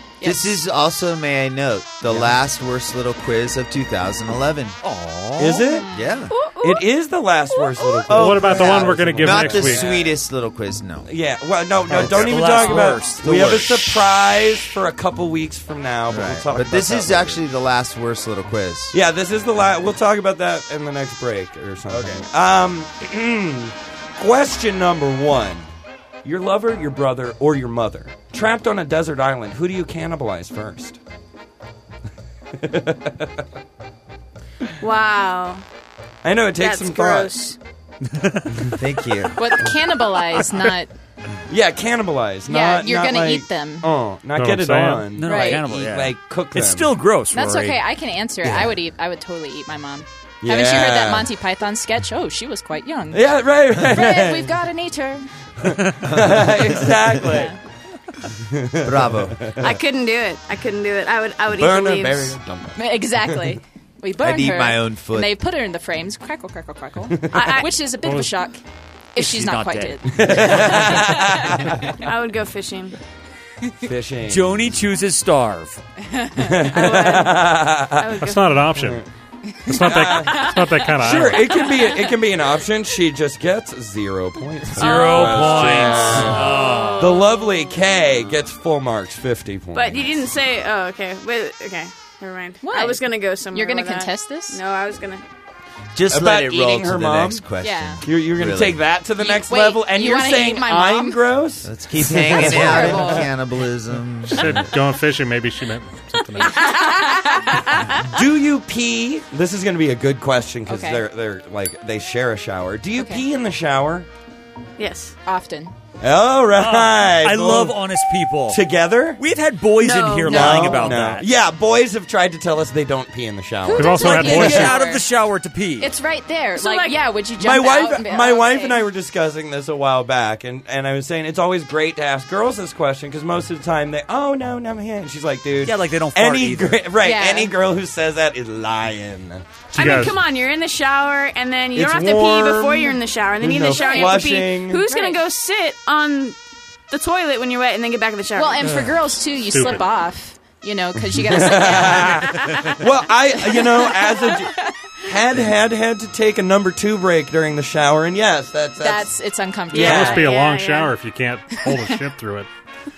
This is also, may I note, the last worst little quiz of 2011. Aww. Is it? Yeah. It is the last worst little quiz. Oh, What about the one we're gonna give Not next the week? sweetest little quiz, no. Yeah. Well, no, no. Oh, don't the even last talk about. worst. We The have a worst. surprise for a couple weeks from now, but we'll Right. talk. But about this that is later. actually the last worst little quiz. Yeah, this is the last. We'll talk about that in the next break or something. Okay. Um, question number one: Your lover, your brother, or your mother trapped on a desert island. Who do you cannibalize first? Wow. I know it takes That's some gross. thought. Thank you. But cannibalize, not Yeah, cannibalize. Yeah, not- you're not gonna like- eat them. Oh, not Know get what it I'm saying? on. No, no, Right. cannibal, Eat, yeah. Like cook. It's them. still gross, That's Rory. okay. I can answer. Yeah. I would eat. I would totally eat my mom. Haven't you heard Yeah. that Monty Python sketch? Oh, she was quite young. Yeah, right, right, Fred, right. we've got an eater. exactly. Bravo. I couldn't do it. I couldn't do it. I would. I would Burn eat the her, leaves. bury her, dump Exactly. We burned I'd eat her, my own foot. And they put her in the frames. Crackle, crackle, crackle. I- I- which is a bit of a shock if, she's, not, quite dead. I would go fishing. Fishing. Joni chooses starve. That's not an option. It's not that. It's not that kind of. Sure, island. it can be it can be an option. She just gets zero points. Zero Oh. points. The lovely Kay gets full marks, fifty points. But you didn't say. Oh, okay. Wait. Okay. Never mind. What? I was gonna go somewhere. You're gonna with that. contest this? No, I was gonna. Just About let it roll eating to her the mom? next question. Yeah. You're, you're going to Really. take that to the next wait, level, and you you are wanna eat saying my I'm mom? gross? Let's keep That's hanging out horrible. in cannibalism. She said going fishing. Maybe she meant something else. Do you pee? This is going to be a good question because Okay. they're they're like they share a shower. Do you pee in the shower? Yes. Often. All right. Oh, I Well, love honest people. Together, We've had boys in here lying about that. Yeah, boys have tried to tell us they don't pee in the shower. Who We've also doesn't had pee in boys- the Get out of shower? the shower to pee. It's right there. So, like, like, yeah, would you jump my out wife, and be- my oh, wife okay. and I were discussing this a while back, and, and I was saying it's always great to ask girls this question because most of the time they, oh no, no, I'm here, and she's like, dude, Yeah, like they don't fart any either. gr- right, Yeah. any girl who says that is lying. I mean, come on. You're in the shower, and then you It's don't have to pee warm. before you're in the shower, and then There's you're no in the shower. and You have to pee. flushing. Who's gonna go sit on the toilet when you're wet, and then get back in the shower? Well, and for girls too, you Stupid. slip off. You know, because you got to sit down. well, I, you know, as a had had had to take a number two break during the shower, and yes, that's that's. That's it's uncomfortable. Yeah, it must be a yeah, long yeah. shower if you can't hold a shit through it.